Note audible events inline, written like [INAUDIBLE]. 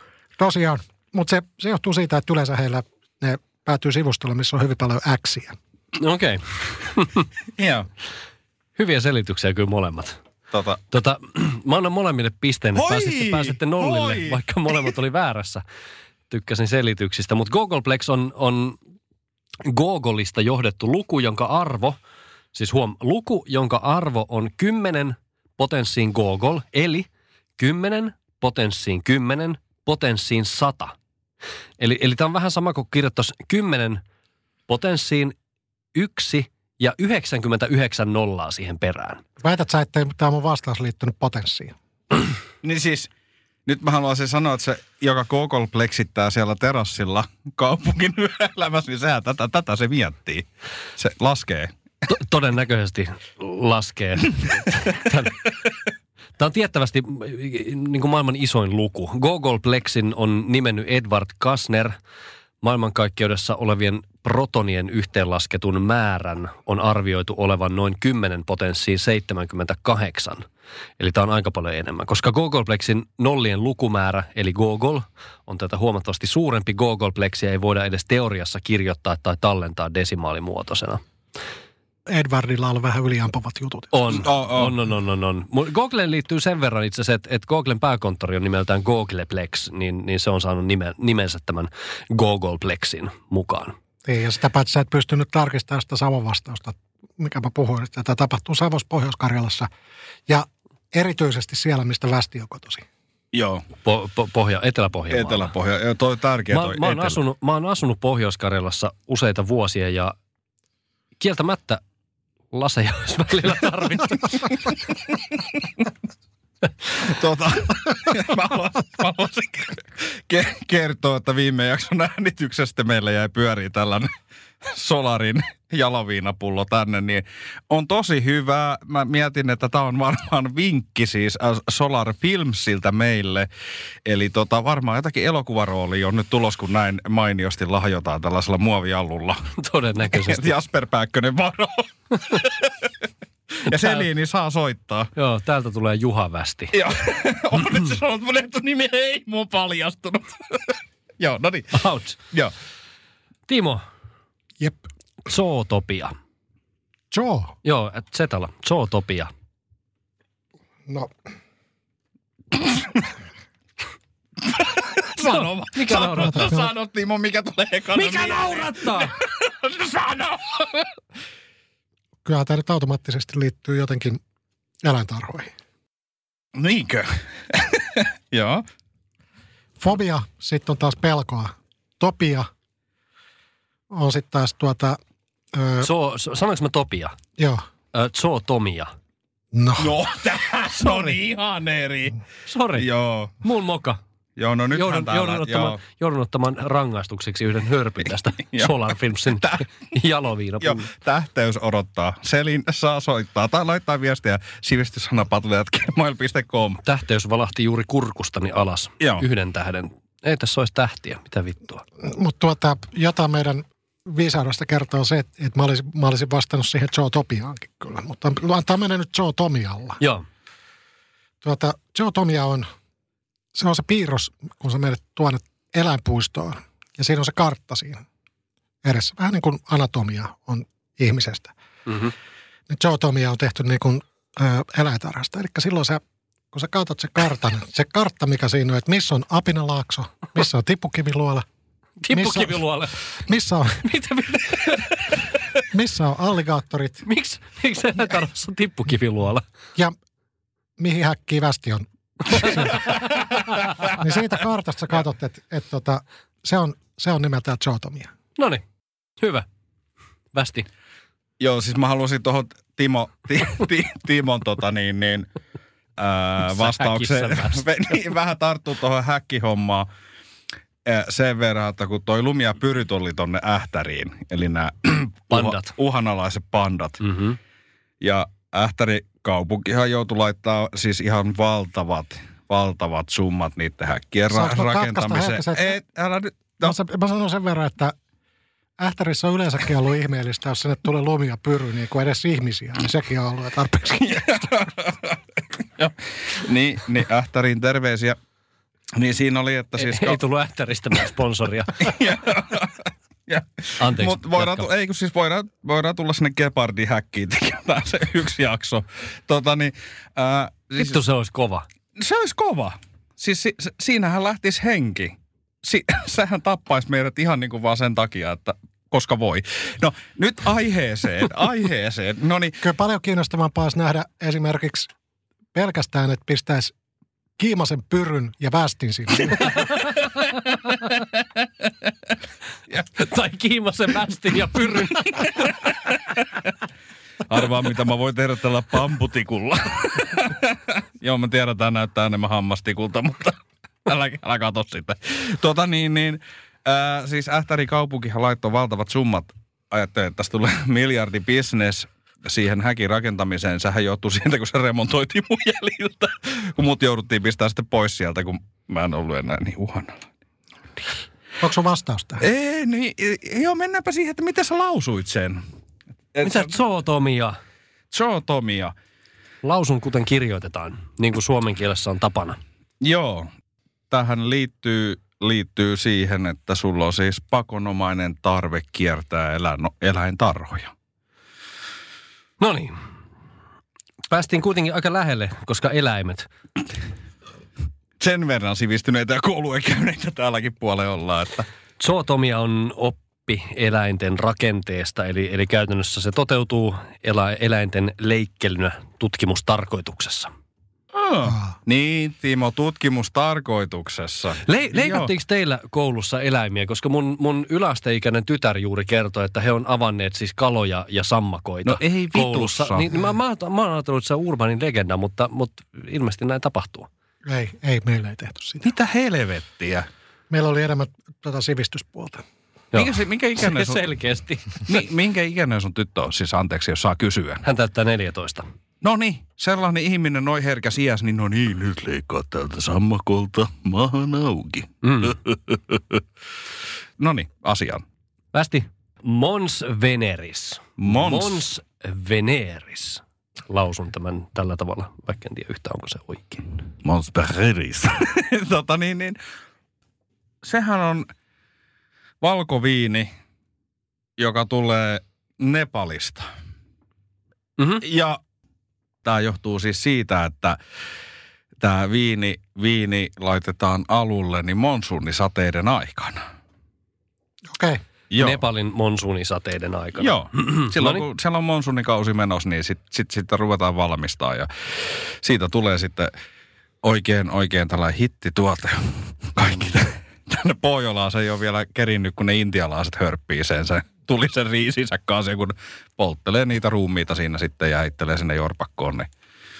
tosiaan, mutta se, se johtuu siitä, että yleensä heillä ne päätyy sivustolle, missä on hyvin paljon äksiä. Okei, okay. Joo. hyviä selityksiä kyllä molemmat. Tota, Tota, [CLEARS THROAT] mä annan molemmille pisteen, että Hoi! pääsette, pääsette nollille, Hoi! vaikka molemmat oli väärässä. Tykkäsin selityksistä, mutta Googleplex on, on Googleista johdettu luku, jonka arvo, siis huom, luku, jonka arvo on 10 potenssiin Google, eli 10 potenssiin 10 potenssiin 100. Eli, eli tämä on vähän sama kuin kirjoittaisi 10 potenssiin yksi ja 99 nollaa siihen perään. Väität sä, ettei tämä mun vastaus liittynyt potenssiin. Niin siis, nyt mä haluaisin sanoa, että se, joka kokolpleksittää siellä terassilla kaupungin [LAUGHS] yöelämässä, niin sehän tätä, tätä se miettii. Se laskee. To- todennäköisesti laskee. Tän- Tämä on tiettävästi niin kuin maailman isoin luku. Googleplexin on nimennyt Edward Kasner. Maailmankaikkeudessa olevien protonien yhteenlasketun määrän on arvioitu olevan noin 10 potenssiin 78. Eli tämä on aika paljon enemmän, koska Googleplexin nollien lukumäärä, eli Google, on tätä huomattavasti suurempi. Googleplexia ei voida edes teoriassa kirjoittaa tai tallentaa desimaalimuotoisena. Edwardilla on vähän yliampuvat jutut. On, On, on, on. on, on, on, on. Mu- Googleen liittyy sen verran itse asiassa, että, että Googlen pääkonttori on nimeltään Googleplex, niin, niin se on saanut nime, nimensä tämän Googleplexin mukaan. Ei, Niin, ja sitä paitsi sä et pystynyt tarkistamaan sitä samaa vastausta, mikä mä puhuin, että tämä tapahtuu Savossa Pohjois-Karjalassa. Ja erityisesti siellä, mistä Västi on kotosi. Joo. Po, po, pohja, Etelä-Pohjanmaalla. Eteläpohja. Joo, toi on tärkeä Mä, toi mä, oon etelä. asunut, mä oon asunut Pohjois-Karjalassa useita vuosia ja kieltämättä laseja olisi välillä tarvittu. Tota, [LAUGHS] mä haluan- mä haluaisin ke- kertoa, että viime jakson äänityksestä meillä jäi pyöriin tällainen Solarin jalaviinapullo tänne, niin on tosi hyvää. Mä mietin, että tämä on varmaan vinkki siis äh, Solar Filmsiltä meille. Eli tota, varmaan jotakin elokuvaroolia on nyt tulos, kun näin mainiosti lahjotaan tällaisella muoviallulla. Todennäköisesti. Jasper Pääkkönen varo. ja Selini saa soittaa. Joo, täältä tulee Juha Västi. Joo, [LAUGHS] on nyt se sanonut, mun etunimi ei mun paljastunut. [LAUGHS] Joo, no niin. Out. Joo. Timo, Jep. zootopia. Joo. Joo, et Zetala, zootopia. No, Sano vaan. Mikä Sano- naurattaa? Sano, Timo, mikä tulee ekana Mikä mieleen. naurattaa? [LAUGHS] Sano! kyllähän tämä nyt automaattisesti liittyy jotenkin eläintarhoihin. [LAUGHS] Niinkö? Joo. Fobia, sitten on taas pelkoa. Topia on sitten taas tuota, ö, Zoo, so, sanoinko mä Topia? joo. Ö, Zootomia. No, Joo, tässä on ihan eri. Sori, Joo. mulla moka. Joo, no nythän Joudun, täällä. joudun, ottamaan, joo. joudun ottamaan rangaistukseksi yhden hörpyn tästä [LAUGHS] Joo. Solar Filmsin [LAUGHS] Joo, jaloviinapullo. tähteys odottaa. Selin saa soittaa tai laittaa viestiä sivistyssanapatlojat.gmail.com. Tähteys valahti juuri kurkustani alas. Joo. Yhden tähden. Ei tässä olisi tähtiä, mitä vittua. mutta tuota, jotain meidän viisaudesta kertoo se, että et mä, olisin, mä olisin vastannut siihen Joe Topiaankin kyllä. Mutta antaa mennä nyt Joe Tomialla. Joo, Tuota, Joe Tomia on, se on se piirros, kun sä menet tuonne eläinpuistoon. Ja siinä on se kartta siinä edessä. Vähän niin kuin anatomia on ihmisestä. Mhm. Niin Joe Tomia on tehty niin kuin ö, eläintarhasta. Eli silloin sä, kun sä katsot se kartan, se kartta mikä siinä on, että missä on Apinalaakso, missä on Tippukiviluola, tippukiviluolle. [LAUGHS] missä on, Mitä, mitä, missä on alligaattorit miksi, miksi eläintarhassa on tippukiviluola? ja mihin häkkiin västi [LAUGHS] on. niin siitä kartasta sä katsot, että et, tota, se, on, se on nimeltään zootomia. Noniin, hyvä. Västi. Joo, siis mä halusin tuohon Timo, ti, ti, Timon tota niin, niin, ää, Sä vastaukseen. häkissä [LAUGHS] vasta. Ve- niin, vähän tarttuu tuohon häkkihommaan ää, sen verran, että kun toi lumi ja pyryt oli tonne ähtäriin, eli [CLEARS THROAT] nämä Pandat. uhanalaiset pandat. Mm. Mm-hmm. Ja ähtäri kaupunkihan joutui laittaa siis ihan valtavat, valtavat summat niiden häkkien Saanko ra- mä katkaista rakentamiseen. hetkisen, että- Ei, älä nyt. No, No. Mä, sa- mä sanon sen verran, että Ähtärissä on yleensäkin ollut ihmeellistä, jos sinne tulee lumi ja pyry, niin kuin edes ihmisiä, niin sekin on ollut jo [LAUGHS] tarpeeksi. niin, niin ähtäriin terveisiä. Niin siinä oli, että siis... Ei, ei tullut ähtäristä [LAUGHS] sponsoria. Ja- Anteeksi, Mut voidaan, jatka. tu- ei kun siis voidaan, voidaan tulla sinne Gepardin häkkiin tekemään se yksi jakso. Tota niin, ää, siis, Vittu se olisi kova. se olisi kova. Siis si, si, siinähän lähtisi henki. Si, [LAUGHS] sehän tappaisi meidät ihan niin kuin vaan sen takia, että koska voi. No nyt aiheeseen, aiheeseen. No niin, Kyllä paljon kiinnostavampaa olisi nähdä esimerkiksi pelkästään, että pistäisi kiimasen pyryn ja västin [LAUGHS] sinne. [LAUGHS] tai kiimasen västin ja [LAUGHS] pyryn. Arvaa, mitä mä voin tehdä tällä pamputikulla. [LAUGHS] Joo, mä tiedän, tämä näyttää enemmän hammastikulta, mutta [LAUGHS] älä, älä kato sitä. Tota niin, niin äh, siis Ähtäri kaupunkihan laittoi valtavat summat. Ajattelin, että tästä tulee [LAUGHS] miljardi business siihen häkin rakentamiseen. Sehän johtui siitä, kun se remontoitiin mun jäljiltä. Kun mut jouduttiin pistää sitten pois sieltä, kun mä en ollut enää niin uhanalla. Onko sun vastaus tähän? Ei, niin, ei- joo, mennäänpä siihen, että miten sä lausuit sen. Et- Mitä zootomia? Zootomia. Lausun kuten kirjoitetaan, niin kuin suomen kielessä on tapana. Joo, tähän liittyy, liittyy siihen, että sulla on siis pakonomainen tarve kiertää elä, no, eläintarhoja. No niin. Päästiin kuitenkin aika lähelle, koska eläimet. Sen verran sivistyneitä ja kouluja käyneitä täälläkin puolella ollaan, että Zootomia on oppi eläinten rakenteesta, eli, eli käytännössä se toteutuu elä, eläinten leikkelynä tutkimustarkoituksessa. Aa. Niin, Timo, tutkimustarkoituksessa. Le- leikattiinko teillä koulussa eläimiä? Koska mun, mun yläasteikäinen tytär juuri kertoi, että he on avanneet siis kaloja ja sammakoita No ei koulussa. vitussa. Niin, mä, mä, oon- mä oon ajatellut, että se on urbanin legenda, mutta, mutta ilmeisesti näin tapahtuu. Ei, ei, meillä ei tehty sitä. Mitä helvettiä? Meillä oli enemmän tota sivistyspuolta. Joo. Mikä, se, minkä, ikäinen Se sun, selkeästi. mi, minkä ikäinen sun tyttö on? Siis anteeksi, jos saa kysyä. Hän täyttää 14. No niin, sellainen ihminen noin herkä sijas, niin no niin, nyt leikkaa tältä sammakolta maahan auki. Mm. No niin, asiaan. Västi. Mons veneris. Mons. Mons veneris. Lausun tämän tällä tavalla, vaikka en tiedä yhtään, onko se oikein. Mons Pereris. [LAUGHS] tota niin, niin. Sehän on valkoviini, joka tulee Nepalista. Mm-hmm. Ja tämä johtuu siis siitä, että tämä viini, viini laitetaan alulle niin monsuunisateiden aikana. Okei. Okay. Nepalin monsuunisateiden aikana. Joo, [CLEARS THROAT] silloin No niin. kun siellä on monsuunikausi menossa, niin sitten sit, sit sitä ruvetaan valmistaa ja siitä tulee sitten oikein, oikein tällainen hittituote. [LAUGHS] Kaikki t- tänne Pohjolaan se ei ole vielä kerinnyt, kun ne intialaiset hörppii sen, sen tuli sen riisinsä kanssa, ja kun polttelee niitä ruumiita siinä sitten ja heittelee sinne jorpakkoon, niin